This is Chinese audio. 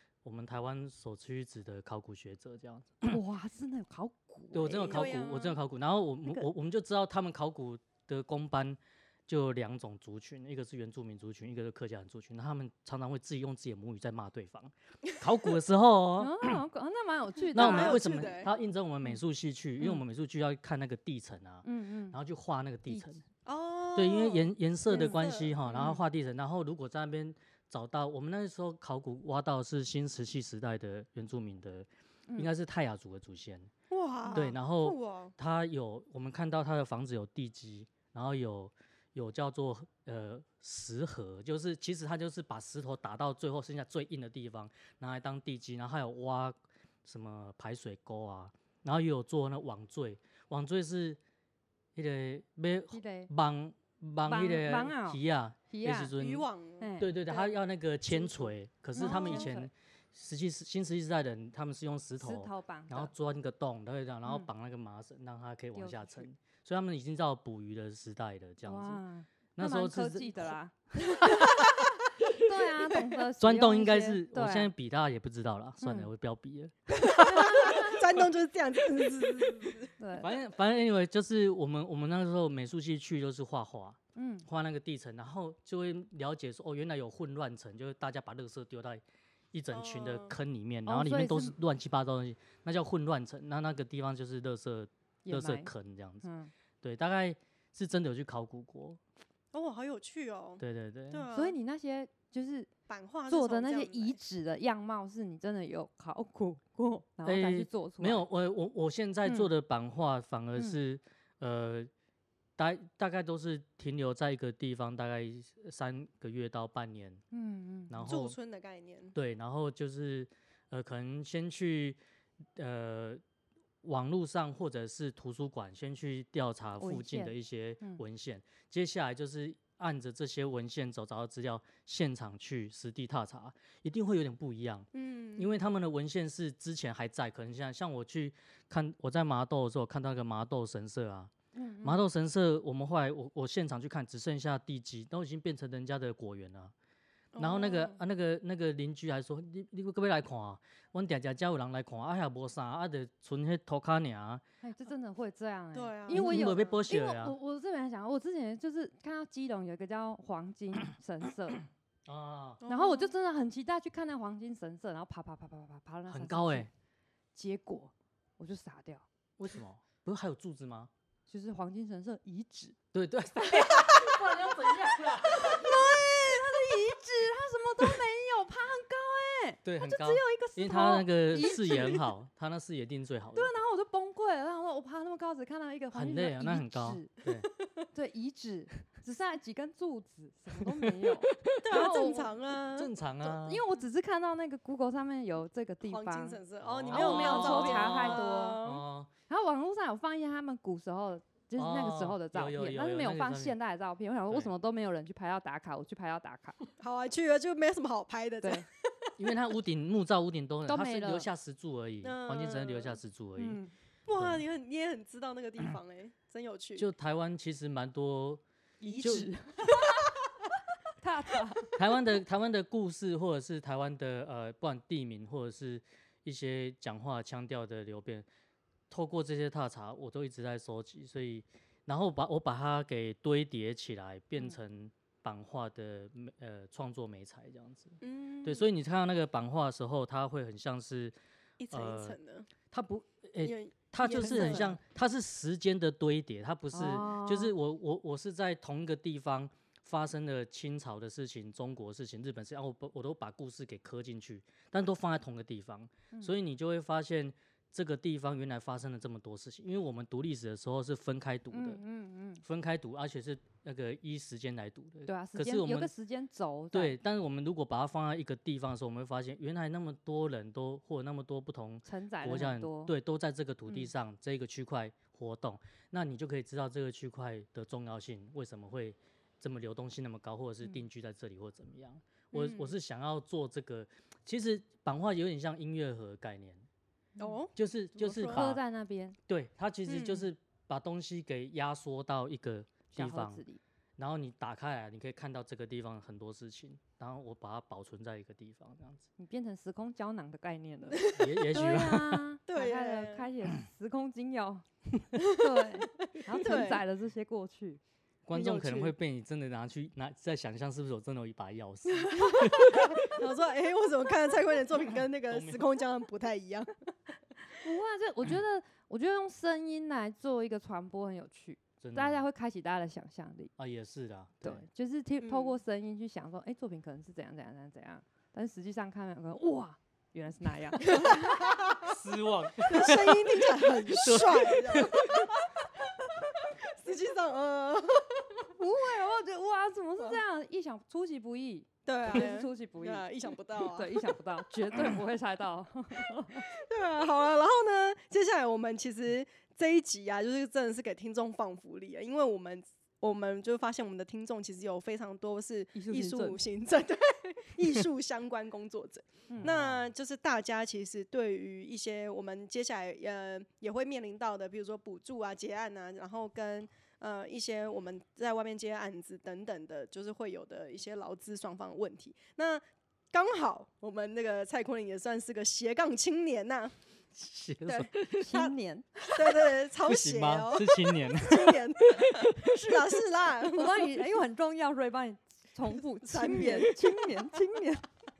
我们台湾所区指的考古学者这样子。嗯哇，真的有考古欸，对我真的有考古对，我真的有啊考古。然后我那们个我我们就知道他们考古的工班就有两种族群，一个是原住民族群，一个是客家人族群。那他们常常会自己用自己的母语在骂对方。考古的时候哦、 啊，好搞那蛮有趣的那啊。我蛮们有为什趣么的欸他要印证我们美术系去？因为我嗯们美术剧要看那个地层啊，嗯然嗯，后去画那个地地层。啊哦，对，因为颜颜色的颜关色系哈，然后嗯画地层，然后如果在那边找到，我们那时候考古挖到是新石器时代的原住民的，应嗯该是泰雅族的祖先。哇，对，啊然后酷哦，它有我们看到它的房子有地基，然后有有叫做呃石盒，就是其实它就是把石头打到最后剩下最硬的地方，拿来当地基，然后还有挖什么排水沟啊，然后也有做那网坠，网坠是那个要记得绑绑绑那绑个袄鱼啊，皮那亚时，阵渔网，哦哎对对对，它对要那个铅竹锤，可是他们以哦铅前锤石器时新石器时代的人，他们是用石石头。头绑的，然后钻一个洞，然后这样，然后嗯绑那个麻绳，让它可以丢往下出去沉。所以他们已经到捕鱼的时代了，这样子。哇，那时蛮候科是技的 这啦。对啊，懂得使钻用洞，一应该些是对我啊现在比大家也不知道啦，算了，嗯我不要比了。 山洞就是这样子，滋滋滋滋滋对，反正反正 anyway，就是我们我们那时候美术系去就是画画，嗯，画那个地层，然后就会了解说哦，原来有混乱层，就是大家把垃圾丢在一整群的哦坑里面，哦然后里所面以都是是乱七八糟的东西，那叫混乱层。那那个地方就是垃圾也垃圾蛮，坑这样子。嗯，对，大概是真的有去考古过。哦，好有趣哦，对对对。对啊，所以你那些就是版画是做从的那这些样子来遗址的样貌，是你真的有考古过，然后再去诶做出来，没有，我我我现在做嗯的版画反而嗯是、呃，大大概都是停留在一个地方，大概三个月到半年，嗯，嗯嗯，然驻后村的概念，对，然后就是呃，可能先去呃网络上或者是图书馆先去调查文附近的献一些嗯文献，接下来就是。按着这些文献找找到资料，现场去实地踏查，一定会有点不一样。嗯，因为他们的文献是之前还在，可能像像我去看我在麻豆的时候看到一个麻豆神社啊，嗯嗯麻豆神社我们后来我我现场去看，只剩下地基，都已经变成人家的果园了。然后那个、哦啊那个那个邻居还说，你你可不可以来看啊？阮嗲嗲家有人来看，啊也无啥，啊就存迄涂骹尔，啊哎，这真的会这样哎，对啊因为我你有没被剥因削为啊我我这边想，我之前就是看到基隆有一个叫黄金神 社，啊，然后我就哦真的很期待去看那黄金神社，然后爬爬爬爬爬爬爬到那山很上高哎、去结果我就傻掉，为什么？不是还有柱子吗？就是黄金神社遗址，对对， 不然要怎样啊？对，它的遗址，它什么都没有，爬很高啊对，很高，有一个石头，因为他那个遗视野很好，他那视野一定最好的。对，啊然后我就崩溃了，然后我爬那么高，只看到一个黄很金神累啊，社那遗很高址，对。对，遗址只剩下几根柱子，什么都没 有。对然啊，后正我常啊，正 常啊，因为我只是看到那个 Google 上面有这个地黄方金，神社哦，你哦没有没有照抽片查太吗多哦，然后网络上有放一些他们古时候的，就是那个时候的哦照有片，有有但是有没那个放照片现代的照片。我想说，为什对么都没有人去拍到打卡？我去拍到打 卡，好啊，去了就没有什么好拍的，这对样，因为它屋顶木造屋顶都很都它没是留了下石柱而已，黄金神社留下石柱而已。嗯，哇，对嗯你很你也很知道那个地方哎，真有趣，就台湾其实蛮多，遗就址，踏踏，台湾的台湾的故事，或者是台湾的呃，不管地名或者是一些讲话腔调的流变，透过这些踏查，我都一直在收集，所以然后把我把它给堆叠起来，变嗯成版画的美呃创作美材这样子。嗯，对，所以以你看到那个版画的时候，它会很像是一层呃一层的，它不诶、因为它也就很是很热像，它是时间的堆叠，它不是，就是哦我我我是在同一个地方发生了清朝的事情、中国的事情、日本事情，嗯啊、我把我都把故事给刻进去，但都放在同一个地方，所以你就会发现这个地方原来发生了这么多事情，因为我们读历史的时候是分开读的， 嗯嗯分开读，而且是那个依时间来读嗯，的。对啊，时可间是我有个们时间轴在，对，但是我们如果把它放在一个地方的时候，我们会发现原来那么多人都或者那么多不同承载国了家很人多，对都在这个土地嗯上、这个区块活动，那你就可以知道这个区块的重要性，为什么会这么流动性那么高，或者是嗯定居在这里或怎么样。我我嗯是想要做这个，其实版画有点像音乐盒概念，嗯哦，就是怎就么是说刻把在那边对它其实就嗯是把东西给压缩到一个小地盒方子，里，然后你打开来，你可以看到这个地方很多事情，然后我把它保存在一个地方，这样子，你变成时空胶囊的概念 了。也也许对吧。 啊，打对开了耶开启时空金 钥，对，然后承对载了这些过去，观很众有可能趣会被你真的拿去拿在想象，是不是我真的有一把 钥匙？然后说，哎、我怎么看蔡坤的作品跟那个都没有时空胶囊不太一 样？不会啊，这我觉得，我觉得用声音来做一个传播很有趣，真的大家吗会开启大家的想象力。啊，也是的，对，就是听透嗯过声音去想说，哎、作品可能是怎样怎样怎样怎样，但实际上看了可能哇，原来是那 样，失望。 声音听起来很帅，你知道吗 实际上，呃，不会，我觉得哇，怎么是这样？意想出其不意，对绝 啊， 对是出其不意对，啊，意想不到啊，对，意想不到， 绝对不会猜 到。 对啊，好了，然后呢，接下来我们其实这一集啊，就是真的是给听众放福利啊，因为我们我们就发现我们的听众其实有非常多是艺术艺行术政行政， 对，艺术相关工作 者。嗯那就是大家其实对于一些我们接下来呃也会面临到的，比如说补助啊、结案啊，然后跟呃一些我们在外面接案子等等的，就是会有的一些劳资双方的问题。那刚好我们那个蔡坤林也算是个斜杠青 年呐、写什对么他青 年，对对对，超不斜行吗？哦，是青年，青年， 是啦是啦，我帮你，因为很重要，所以帮你重 复缠青绵年，青年，青年。